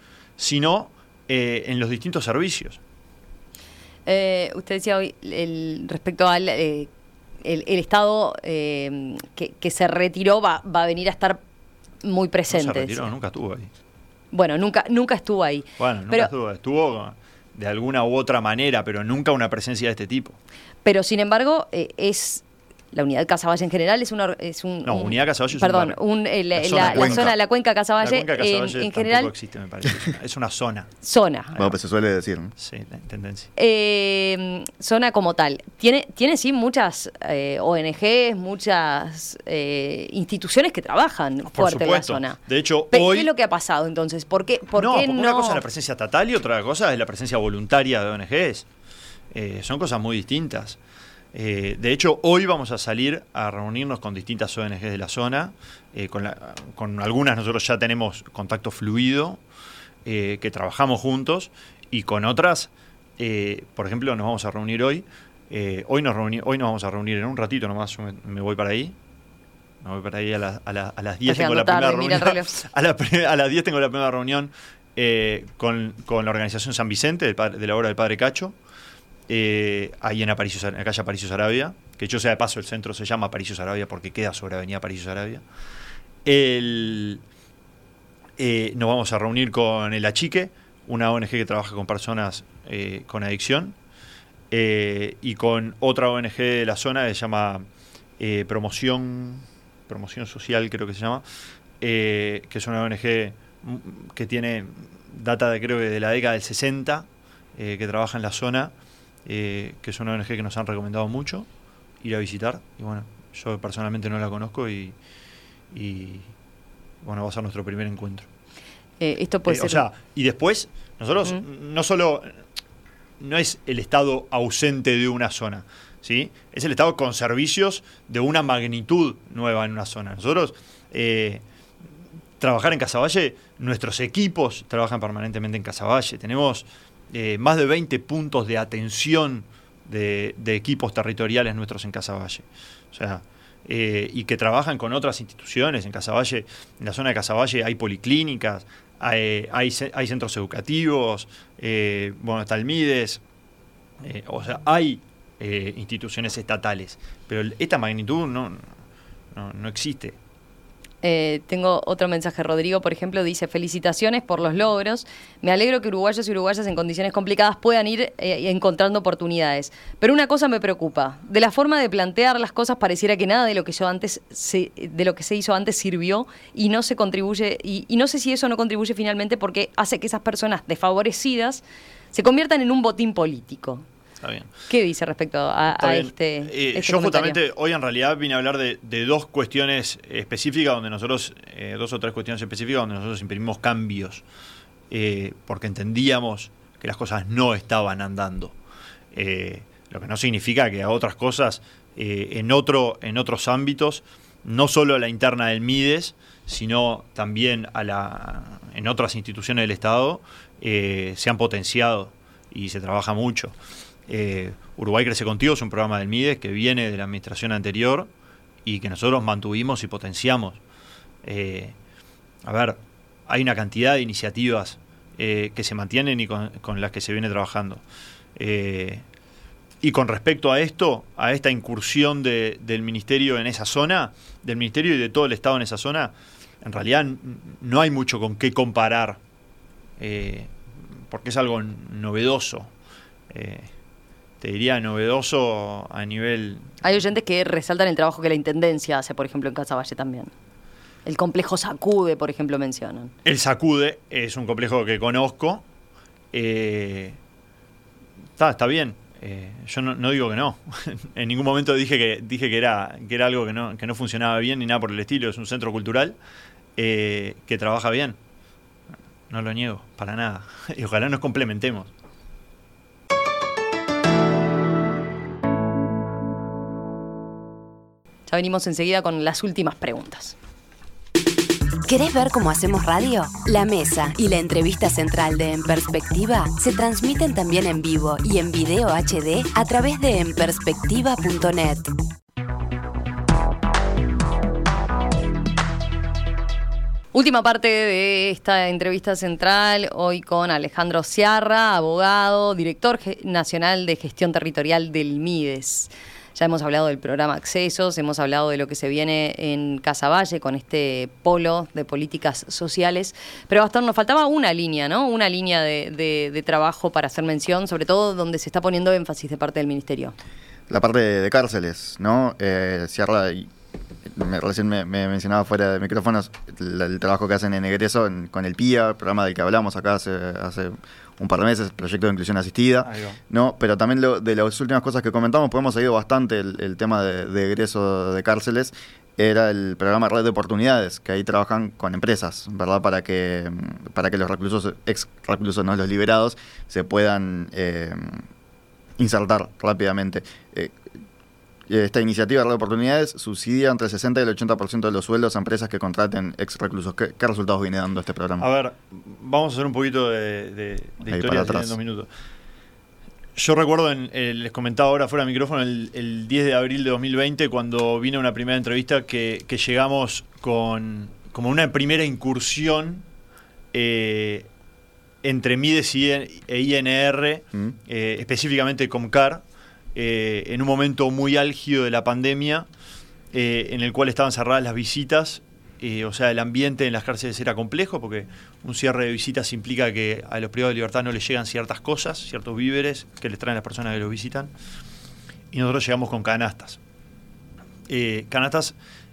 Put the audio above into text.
sino eh, en los distintos servicios. Eh, usted decía hoy el, respecto al el, el Estado eh, que, que se retiró va, va a venir a estar muy No presente. se retiró, nunca estuvo ahí. Bueno, nunca, nunca estuvo ahí. Bueno, nunca Pero- estuvo. Estuvo de alguna u otra manera, pero nunca una presencia de este tipo. Pero sin embargo, eh, es la unidad Casaballe en general es una es un No, un- Unidad Casaballe es perdón, un, eh, la, La zona la- la Cuenca. zona la cuenca Casaballe, la cuenca en- Casaballe en, tampoco general existe, me parece. Es una- Es una zona. zona. Bueno, pues se suele decir. ¿no? Sí, la intendencia. Eh, zona como tal. Tiene, tiene sí muchas eh, ONGs, muchas eh, instituciones que trabajan Por fuerte en la supuesto. zona. De hecho, Pe- hoy. ¿Qué es lo que ha pasado entonces? ¿Por qué, por no, qué no? una cosa es la presencia estatal y otra cosa es la presencia voluntaria de ONGs. Eh, son cosas muy distintas. Eh, de hecho, hoy vamos a salir a reunirnos con distintas ONGs de la zona. eh, con, la- con algunas nosotros ya tenemos contacto fluido, eh, que trabajamos juntos, y con otras, eh, por ejemplo, nos vamos a reunir hoy Eh, hoy, nos hoy nos vamos a reunir en un ratito nomás, yo me, voy para ahí. Me voy para ahí a, las 10 tengo la primera reunión. A, las 10 tengo la primera reunión con, la organización San Vicente, de la obra del Padre Cacho, ahí en, Aparicio, en la calle Aparicio Sarabia, que yo sea de paso el centro se llama Aparicio Sarabia porque queda sobre Avenida Aparicio Sarabia. El, nos vamos a reunir con el Achique, una ONG que trabaja con personas con adicción eh, y con otra ONG de la zona que se llama eh, Promoción, Promoción Social, creo que se llama, eh, que es una ONG que tiene data de creo que de la década del 60, que trabaja en la zona, que es una ONG que nos han recomendado mucho ir a visitar. Y bueno, yo personalmente no la conozco y, bueno, va a ser nuestro primer encuentro. esto puede ser... O sea, y después, nosotros no solo no es el Estado ausente de una zona, ¿sí? es el Estado con servicios de una magnitud nueva en una zona. Nosotros, eh, trabajar en Casaballe, nuestros equipos trabajan permanentemente en Casaballe. Tenemos eh, más de 20 puntos de atención de, equipos territoriales nuestros en Casaballe. O sea, eh, y que trabajan con otras instituciones. En Casaballe, en la zona de Casaballe hay policlínicas, hay, hay, centros educativos, eh, bueno, Talmides, eh, o sea, hay instituciones estatales, pero esta magnitud no, no, no existe. Eh, tengo otro mensaje, Rodrigo, por ejemplo, dice, felicitaciones por los logros. Me alegro que uruguayos y uruguayas en condiciones complicadas puedan ir eh, encontrando oportunidades. Pero una cosa me preocupa. De la forma de plantear las cosas pareciera que nada de lo que yo antes se, de lo que se hizo antes sirvió y no se contribuye, y, y no sé si eso no contribuye finalmente porque hace que esas personas desfavorecidas se conviertan en un botín político. ¿Qué dice respecto a, este, eh, este, Yo justamente hoy en realidad vine a hablar de, dos cuestiones específicas donde nosotros, eh, dos o tres cuestiones específicas donde nosotros imprimimos cambios, eh, porque entendíamos que las cosas no estaban andando. lo que no significa que a otras cosas en, otro, en otros ámbitos, no solo a la interna del MIDES, sino también a la, en otras instituciones del Estado, se han potenciado y se trabaja mucho. Eh, Uruguay Crece Contigo es un programa del MIDES que viene de la administración anterior y que nosotros mantuvimos y potenciamos. Eh, a ver, hay una cantidad de iniciativas eh, que se mantienen y con, las que se viene trabajando. y con respecto a esto, a esta incursión del Ministerio en esa zona, del Ministerio y de todo el Estado en esa zona, en realidad no hay mucho con qué comparar, porque es algo novedoso te diría, novedoso a nivel... Hay oyentes que resaltan el trabajo que la Intendencia hace, por ejemplo, en Casaballe también. El complejo Sacude, por ejemplo, mencionan. El Sacude es un complejo que conozco. Eh, está, está bien. Eh, yo no, digo que no. en ningún momento dije que dije que era, que era algo que no, que no funcionaba bien ni nada por el estilo. Es un centro cultural eh, que trabaja bien. No lo niego, para nada. Y ojalá nos complementemos. Ya venimos enseguida con las últimas preguntas. ¿Querés ver cómo hacemos radio? La mesa y la entrevista central de En Perspectiva se transmiten también en vivo y en video HD a través de enperspectiva.net. Última parte de esta entrevista central, hoy con Alejandro Ciarra, abogado, director nacional de gestión territorial del MIDES. Ya hemos hablado del programa Accesos, hemos hablado de lo que se viene en Casaballe con este polo de políticas sociales, pero Gastón, nos faltaba una línea, ¿no? Una línea de, trabajo para hacer mención, sobre todo donde se está poniendo énfasis de parte del Ministerio. La parte de, cárceles, ¿no? Eh, Sierra me, recién me, mencionaba fuera de micrófonos el, trabajo que hacen en Egreso con el PIA, programa del que hablamos acá hace, hace un par de meses, proyecto de inclusión asistida, ¿no? Pero también de las últimas cosas que comentamos, pues hemos seguido bastante el, tema de, egreso de cárceles, era el programa Red de Oportunidades, que ahí trabajan con empresas, ¿verdad? Para que, para que los reclusos, ex reclusos, no los liberados, se puedan eh, insertar rápidamente. Eh, esta iniciativa de oportunidades subsidia entre el 60 y el 80% de los sueldos a empresas que contraten ex reclusos. ¿Qué, resultados viene dando este programa? A ver, vamos a hacer un poquito de, historia en dos minutos. Yo recuerdo, en, eh, les comentaba ahora fuera de micrófono, el, 10 de abril de 2020, cuando vino una primera entrevista, que, llegamos con como una primera incursión eh, entre MIDES e INR, mm. eh, específicamente Comcar, en un momento muy álgido de la pandemia, en el cual estaban cerradas las visitas o sea, el ambiente en las cárceles era complejo porque un cierre de visitas implica que a los privados de libertad no les llegan ciertas cosas, ciertos víveres que les traen las personas que los visitan. Y nosotros llegamos con canastas. Eh, canastas